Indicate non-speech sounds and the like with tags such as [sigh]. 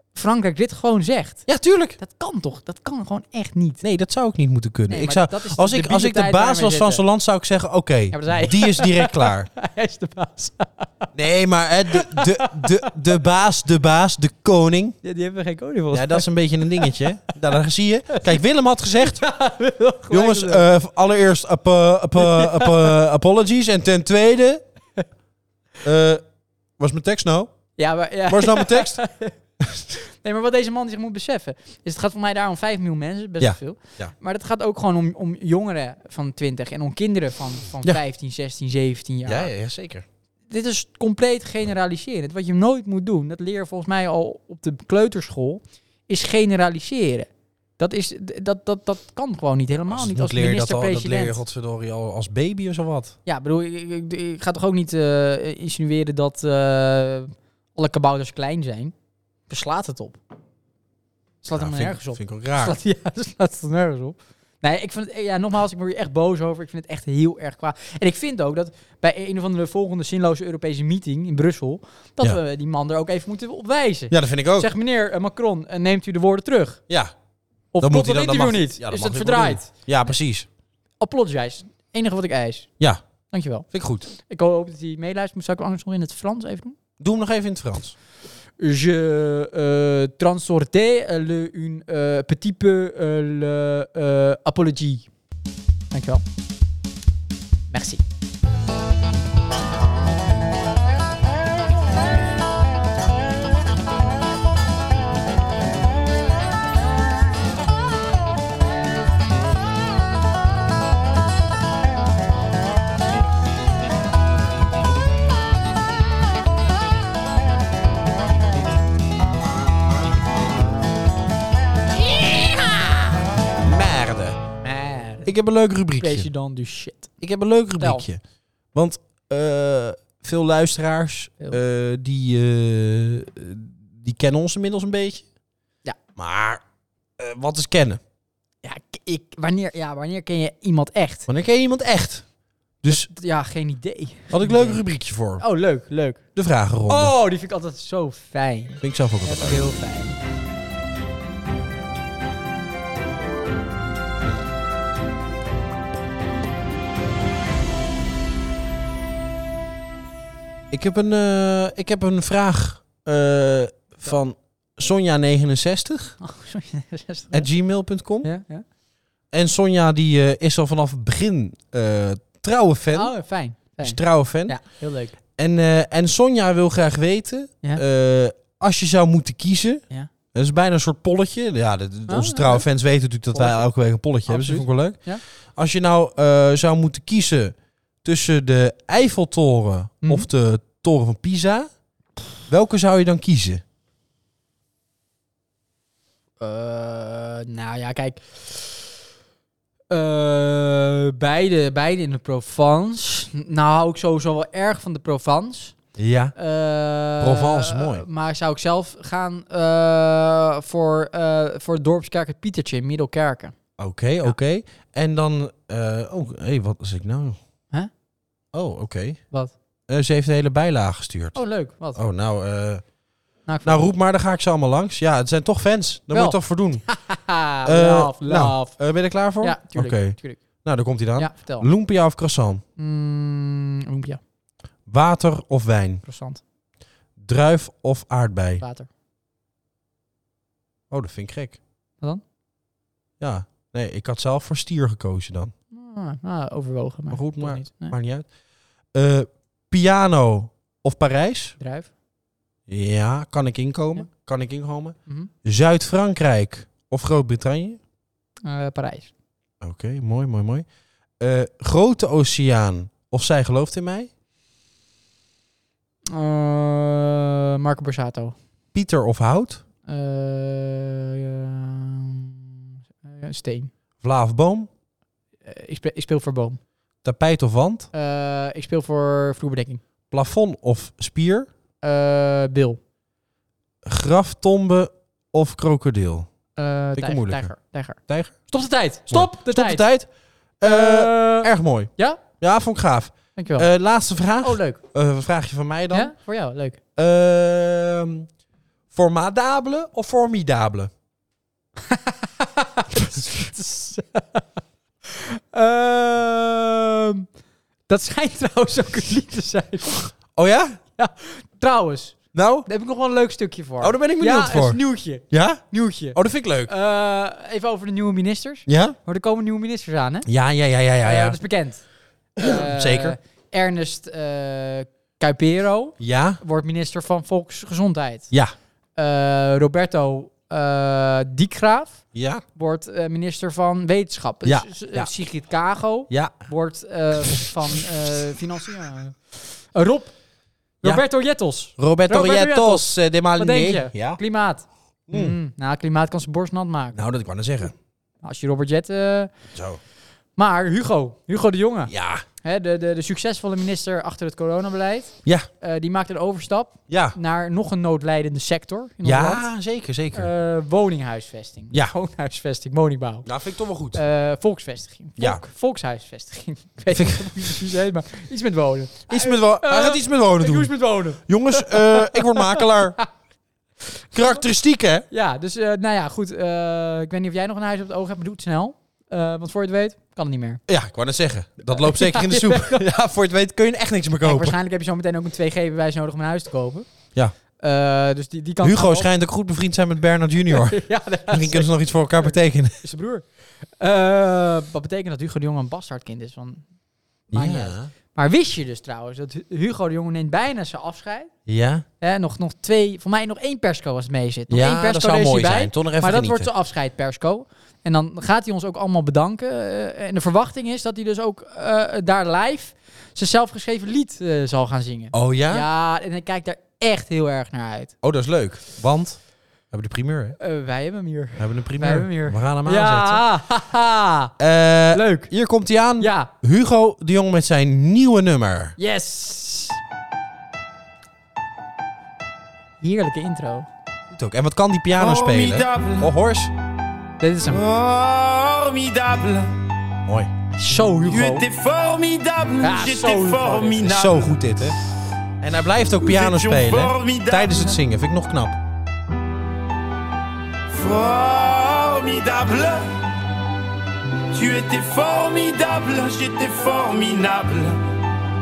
Frankrijk, dit gewoon zegt. Ja, tuurlijk. Dat kan toch? Dat kan gewoon echt niet. Nee, dat zou ik niet moeten kunnen. Nee, ik maar zou, dat is de als, ik, als debiele ik de tijd waar baas we was van zitten. zo'n land, zou ik zeggen: oké, maar dat zei- die is [laughs] direct klaar. [laughs] Hij is de baas. Nee, maar hè, de, de, de, de baas, de baas, de koning. Ja, die hebben geen koning volgens Ja, dat is een beetje een dingetje. hè. [laughs] Nou, daar zie je. Kijk, Willem had [laughs] gezegd: mij. [laughs] jongens, eh, allereerst ap- eh, ap- eh, ap- eh, apologies. En ten tweede. eh was mijn tekst nou? Ja, maar, [laughs] ja. Waar is nou mijn tekst? Nee, maar wat deze man zich moet beseffen, is het gaat voor mij daar om 5 miljoen mensen, best Ja. wel veel. Ja. Maar het gaat ook gewoon om, om jongeren van 20 en om kinderen van, van Ja. 15, 16, 17 jaar. zeker. Dit is compleet generaliserend. Wat je nooit moet doen, dat leer je volgens mij al op de kleuterschool, is generaliseren. Dat, is, d- dat, dat, dat kan gewoon niet helemaal. Als- Oh, niet dat als leer je dat, al, dat minister-president. leer je godverdorie al als baby of zo wat. Ja, ik bedoel, ik, ik, ik ga toch ook niet eh, insinueren dat eh, alle kabouters klein zijn. Er slaat het op. Het slaat Nou, helemaal vind, nergens op. Vind ik ook raar. Slaat, [laughs] ja, het slaat er nergens op. Nee, ik vind het, ja, nogmaals, ik ben hier echt boos over. Ik vind het echt heel erg kwaad. En ik vind ook dat bij een of andere volgende zinloze Europese meeting in Brussel, dat Ja. we die man er ook even moeten op wijzen. Ja, dat vind ik ook. Zeg meneer eh, Macron, eh, neemt u de woorden terug? ja. Of Dan klopt moet hij dat dan- dan interview mag- niet? ja, dan Is mag dat hij het wel verdraaid? ja, precies. Apologize. Enige wat ik eis. Ja, vind Dankjewel. ik goed. Ik hoop dat hij meeluistert. Moet- Zou ik anders nog in het Frans even doen? Doe hem nog even in het Frans. Je euh, transportais le, une euh, petit peu euh, le euh, apologie. Dankjewel. Merci. Merde. Ik eh, heb een leuk rubriekje. President du dus shit. Ik heb een leuk rubriekje. Want eh, veel luisteraars Heel. eh, die, eh, die kennen ons inmiddels een beetje. Ja. Maar eh, wat is kennen? Ja, k- ik, wanneer, ja, wanneer ken je iemand echt? Wanneer ken je iemand echt? Dus Ja, geen idee. had ik een leuk rubriekje voor. Oh, leuk, leuk. De vragenronde. Oh, die vind ik altijd zo fijn. Vind ik zelf ook Dat wel is leuk. heel fijn. [laughs] Ik heb een, eh, ik heb een vraag eh, van Sonja69 Oh, sorry. at gmail.com. Ja, ja. En Sonja die eh, is al vanaf het begin eh, trouwe fan. Oh, fijn. Is fijn. trouwe fan. Ja, heel leuk. En, eh, en Sonja wil graag weten, Ja. eh, als je zou moeten kiezen, Ja. dat is bijna een soort polletje. Ja, dat- Ah, onze ja, trouwe fans weten natuurlijk dat wij Polletje. elke week een polletje hebben, dus dat vond ik wel leuk. Ja. Als je nou eh, zou moeten kiezen tussen de Eiffeltoren Mhm. of de Toren van Pisa, welke zou je dan kiezen? Eh, nou ja, kijk. Eh, beide, beide in de Provence. N- Nou hou ik sowieso wel erg van de Provence. Ja. Eh, Provence, mooi. Maar zou ik zelf gaan eh, voor, eh voor het dorpskerk het Pietertje in Middelkerken. Oké, oké. En dan, eh oh, hé, wat is ik nou? Hè? Oh, oké. Wat? Eh, ze heeft de hele bijlage gestuurd. Oh, leuk. Wat? Oh, nou, eh, Nou, ik Nou, vond- roep maar, dan ga ik ze allemaal langs. Ja, het zijn toch fans. Wel. Daar moet je toch voor [laughs] doen. Haha, Eh, Ah, love, nou, love. Eh, ben je er klaar voor? ja, tuurlijk. Oké. tuurlijk. Nou, daar komt hij dan. Ja, vertel. Lumpia of croissant? Mm, lumpia, Water of wijn? croissant, Druif of aardbei? water. Oh, dat vind ik gek. Wat dan? Ja. Nee, ik had zelf voor stier gekozen dan. Ah, nou, overwogen, maar, Maar goed, toch maar- niet. Nee. Maakt niet uit. Eh, piano of Parijs? Druif. Ja, kan ik inkomen. Kan ik inkomen. Mhm. Zuid-Frankrijk of Groot-Brittannië? Eh, Parijs. Oké, mooi, mooi, mooi. Eh, grote Oceaan of Zij gelooft in mij? Eh, Marco Borsato. Pieter of Hout? Eh, eh, Steen. Vla of Boom? Eh, ik, speel, ik speel voor Boom. Tapijt of wand? Eh, ik speel voor Vloerbedekking. Plafond of spier? Eh Bill. Graftombe of krokodil? Eh ik een tijger, moeilijke. tijger, tijger. Tijger? Stop de tijd. Stop de Stop tijd. de tijd. Eh, Eh, erg mooi. ja? Ja, vond ik gaaf. dankjewel. Eh, laatste vraag. oh, leuk. Eh, een vraagje van mij dan. Ja? Voor jou, leuk. Ehm, formadabele of formidabele? [laughs] Ehm, dat schijnt [laughs] trouwens ook een lied te zijn. Oh ja? trouwens, Nou? daar heb ik nog wel een leuk stukje voor. Oh, daar ben ja, ik benieuwd Ja, voor. is nieuwtje. Ja? Nieuwtje. Oh, dat vind ik leuk. Eh, even over de nieuwe ministers. Ja? Maar er komen nieuwe ministers aan, hè? Ja, ja, ja, ja, ja. Eh, Ja? dat is bekend. Eh, Zeker. Ernest eh Kuipero Ja? wordt minister van Volksgezondheid. Ja. Eh, Roberto eh Diekraaf Ja? wordt eh, minister van Wetenschap. Ja, S- s- ja. Sigrid Kago Ja? wordt eh, van eh Financiën. Eh, Rob. Ja. Roberto Jettels. Roberto Roberto Rietos eh, de Wat denk Maline. je? Ja? Klimaat. Mm. Mm, nou, klimaat kan zijn borst nat maken. Nou, dat ik wou net zeggen. Als je Robert Jet... eh, Zo. maar Hugo, Hugo de Jonge, Ja. hè, de, de, de succesvolle minister achter het coronabeleid, Ja. eh, die maakt een overstap Ja. naar nog een noodlijdende sector in ons land. Ja, zeker, zeker. Eh, woninghuisvesting. Ja. Woonhuisvesting, woningbouw. nou, vind ik toch wel goed. Eh, volksvestiging. Ja. Volk- Volkshuisvesting. [laughs] Ik weet niet hoe je het precies heet, maar iets met wonen. iets met wo- hij gaat iets met eh, Ik wonen doe doen. iets met wonen. Jongens, eh, ik word [laughs] makelaar. Karakteristiek, hè? Ja, dus eh, nou ja, goed. eh, ik weet niet of jij nog een huis op het oog hebt, maar doe het snel. Eh, want voor je het weet, kan het niet meer. Ja, ik wou net zeggen. Dat loopt zeker in de soep. [laughs] Ja, voor het weet kun je echt niks meer Kijk, kopen. waarschijnlijk heb je zo meteen ook een 2G-bewijs nodig om een huis te kopen. Ja. Eh, dus die, die kan... Hugo schijnt ook goed bevriend zijn met Bernard Junior. [laughs] Ja, dat [laughs] Misschien kunnen ze nog iets voor elkaar betekenen. is zijn broer. Eh, wat betekent dat Hugo de Jonge een bastardkind is van... [laughs] Maakt niet uit. Maar wist je dus trouwens dat Hu- Hugo de Jonge neemt bijna zijn afscheid? Ja, Hè, nog, nog twee, voor mij nog één persco als het mee zit. Nog één ja persco dat zou er is mooi hij bij. zijn. Toch nog even maar dat genieten. wordt zijn afscheid persco. En dan gaat hij ons ook allemaal bedanken. Eh, en de verwachting is dat hij dus ook eh, daar live zijn zelfgeschreven lied eh, zal gaan zingen. Oh ja? Ja, en ik kijk daar echt heel erg naar uit. Oh, dat is leuk. Want we hebben de primeur, hè? Eh, wij hebben hem hier. We hebben een Wij primeur. hebben hem hier. We gaan hem aanzetten. Ja, haha. Eh, [laughs] leuk. hier komt hij aan. Ja, Hugo de Jong met zijn nieuwe nummer. yes. Heerlijke intro. Goed ook. En wat kan die piano spelen? Oh, Horst. Dit is hem. Formidable. Mooi. Zo U Hugo. était formidable. Ah, J'étais zo, formidable. Zo goed dit, hè? En hij blijft ook piano Nous étions spelen formidables. tijdens het zingen. Vind ik nog knap. Formidable. Tu étais formidable. J'étais formidable.